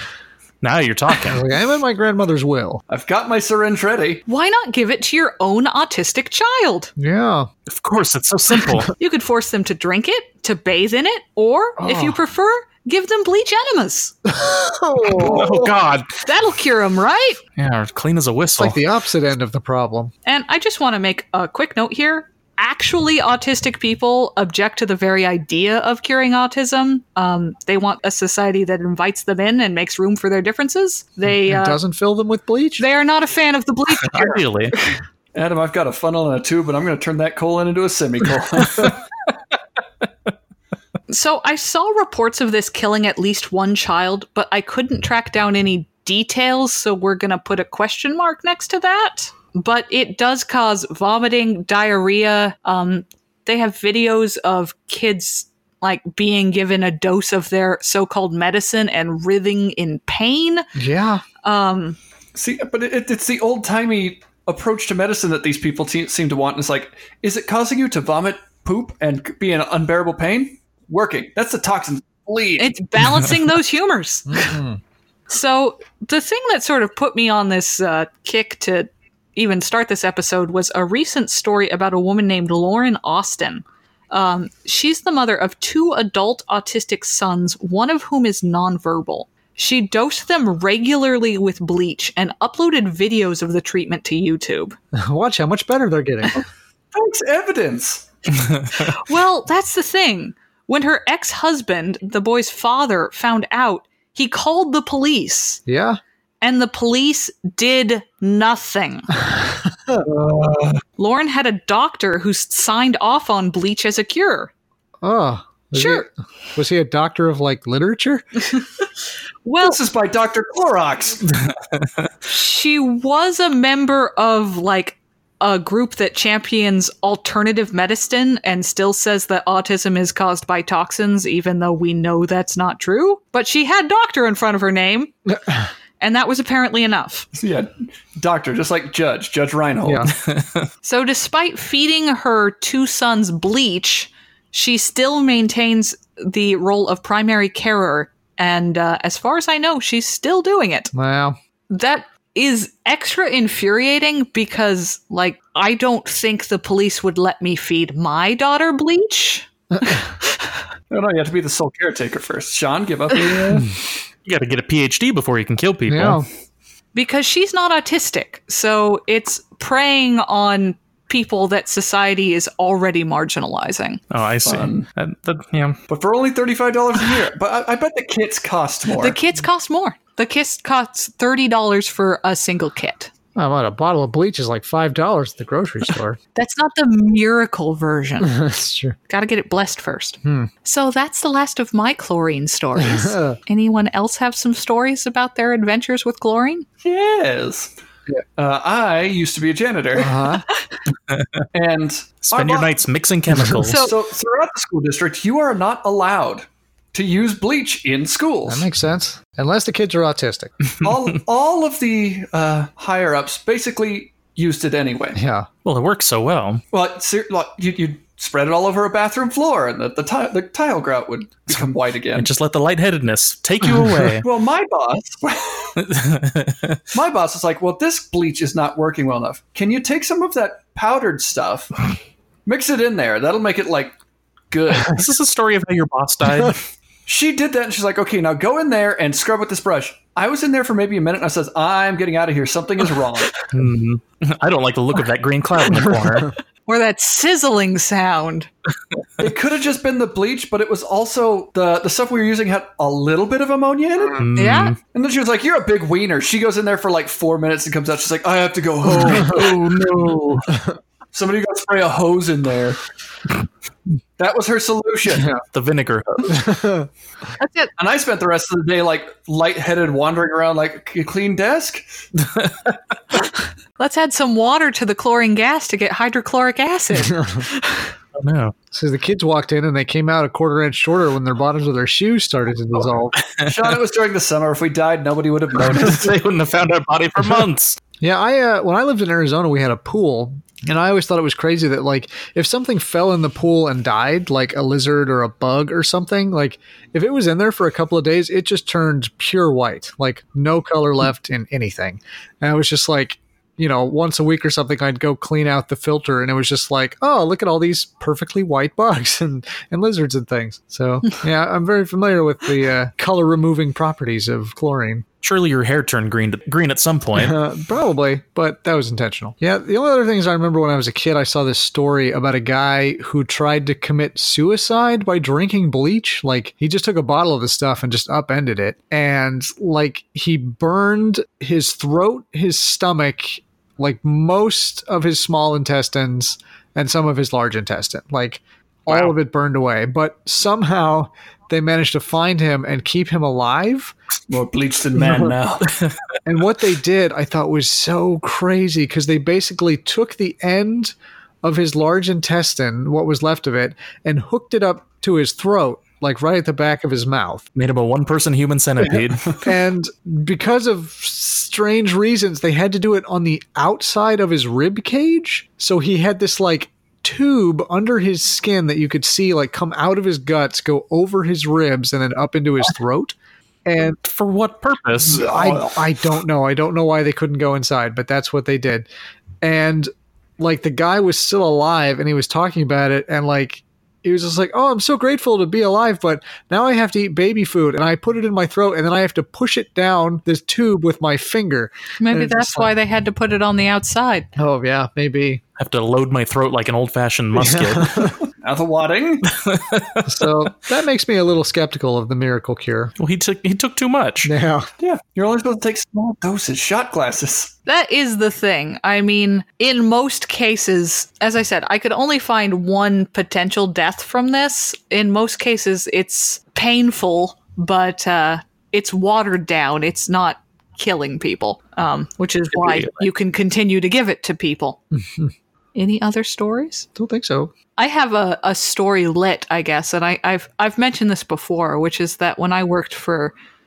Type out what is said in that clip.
now you're talking. Like, I'm at my grandmother's will. I've got my syringe ready. Why not give it to your own autistic child? Yeah. Of course, it's so simple. You could force them to drink it, to bathe in it, or, if you prefer, give them bleach enemas. oh God! That'll cure them, right? Yeah, clean as a whistle. Like the opposite end of the problem. And I just want to make a quick note here. Actually, autistic people object to the very idea of curing autism. Um, they want a society that invites them in and makes room for their differences. They It uh, doesn't fill them with bleach? they are not a fan of the bleach cure. Ideally, Adam, I've got a funnel and a tube, and I'm going to turn that colon into a semicolon. So I saw reports of this killing at least one child, but I couldn't track down any details, so we're going to put a question mark next to that. But it does cause vomiting, diarrhea. Um, they have videos of kids like being given a dose of their so-called medicine and writhing in pain. yeah. Um, See, but it- it, it's the old timey approach to medicine that these people te- seem to want. And it's like, is it causing you to vomit, poop, and c- be in unbearable pain? Working. That's the toxin. Bleed. it's balancing those humors. Mm. So the thing that sort of put me on this uh, kick to even start this episode was a recent story about a woman named Lauren Austin. Um, she's the mother of two adult autistic sons, one of whom is nonverbal. She dosed them regularly with bleach and uploaded videos of the treatment to YouTube. Watch how much better they're getting. Thanks, evidence. Well, that's the thing. When her ex husband, the boy's father, found out, he called the police. Yeah. and the police did nothing. Lauren had a doctor who s- signed off on bleach as a cure. Oh. Was Sure. He, was he a doctor of like literature? Well, This is by Dr. Clorox. she was a member of like a group that champions alternative medicine and still says that autism is caused by toxins, even though we know that's not true. But she had doctor in front of her name. And that was apparently enough. yeah, doctor, just like Judge, Judge Reinhold. Yeah. So, despite feeding her two sons bleach, she still maintains the role of primary carer. And uh, as far as I know, she's still doing it. Well, That is extra infuriating because, like, I don't think the police would let me feed my daughter bleach. No, no, you have to be the sole caretaker first. Sean, give up. Yeah. You got to get a PhD before you can kill people. yeah. because she's not autistic. So it's preying on people that society is already marginalizing. Oh, I see. Fun. That- that- yeah. But for only $35 a year. But I, I bet the kits cost more. The kits cost more. The kits costs thirty dollars for a single kit. Oh, what, a bottle of bleach is like $5 at the grocery store. That's not the miracle version. That's true. Got to get it blessed first. So that's the last of my chlorine stories. Anyone else have some stories about their adventures with chlorine? yes. Uh, I used to be a janitor. Uh-huh. And Spend your our- nights mixing chemicals. So- So throughout the school district, you are not allowed to use bleach in schools. That makes sense. Unless the kids are autistic. all, all of the uh, higher ups basically used it anyway. Yeah. well, it works so well. Well, ser- like, you, you'd spread it all over a bathroom floor, and the, the, ti- the tile grout would become white again. And just let the lightheadedness take you away. Well, my boss, my boss is like, well, this bleach is not working well enough. Can you take some of that powdered stuff, mix it in there? That'll make it like good. Is this a story of how your boss died? she did that, and she's like, okay, now go in there and scrub with this brush. I was in there for maybe a minute, and I says, I'm getting out of here. Something is wrong. Hmm. I don't like the look of that green cloud in the corner. Or that sizzling sound? it could have just been the bleach, but it was also the the stuff we were using had a little bit of ammonia in it. Hmm. Yeah. And then she was like, "You're a big wiener." She goes in there for like four minutes and comes out. She's like, "I have to go home." Oh no! Somebody got to spray a hose in there. That was her solution. The vinegar hose. That's it. And I spent the rest of the day like lightheaded, wandering around like a clean desk. Let's add some water to the chlorine gas to get hydrochloric acid. Oh, no. So the kids walked in and they came out a quarter inch shorter when their bottoms of their shoes started to dissolve. Sean, it was during the summer. If we died, nobody would have noticed. they wouldn't have found our body for months. Yeah, I uh, when I lived in Arizona, we had a pool, and I always thought it was crazy that like if something fell in the pool and died, like a lizard or a bug or something, like if it was in there for a couple of days, it just turned pure white, like no color left in anything. And I was just like, you know, once a week or something, I'd go clean out the filter, and it was just like, oh, look at all these perfectly white bugs and and lizards and things. So yeah, I'm very familiar with the uh, color removing properties of chlorine. Surely your hair turned green green at some point. Uh, probably, but that was intentional. Yeah, the only other things I remember when I was a kid, I saw this story about a guy who tried to commit suicide by drinking bleach. Like, he just took a bottle of the stuff and just upended it. And, like, he burned his throat, his stomach, like most of his small intestines, and some of his large intestine. Like, all of it burned away. But somehow they managed to find him and keep him alive. More bleached than man now. And what they did, I thought was so crazy because they basically took the end of his large intestine, what was left of it, and hooked it up to his throat, like right at the back of his mouth. Made him a one person human centipede. And because of strange reasons, they had to do it on the outside of his rib cage. So he had this like tube under his skin that you could see like come out of his guts, go over his ribs, and then up into his throat. And for what purpose? I, I don't know. I don't know why they couldn't go inside, but that's what they did. And like the guy was still alive and he was talking about it and like he was just like, "Oh, I'm so grateful to be alive, but now I have to eat baby food and I put it in my throat and then I have to push it down this tube with my finger." Maybe And it's that's just why they had to put it on the outside. Oh, yeah, maybe. have to load my throat like an old fashioned musket. Now the wadding. So that makes me a little skeptical of the miracle cure. Well, he took he took too much. Yeah. Yeah, you're only supposed to take small doses, shot glasses. That is the thing. I mean, in most cases, as I said, I could only find one potential death from this. In most cases, it's painful, but uh, it's watered down. It's not killing people, um, which is why you can continue to give it to people. Any other stories? Don't think so. I have a, a story lit, I guess, and I, I've I've mentioned this before, which is that when I worked for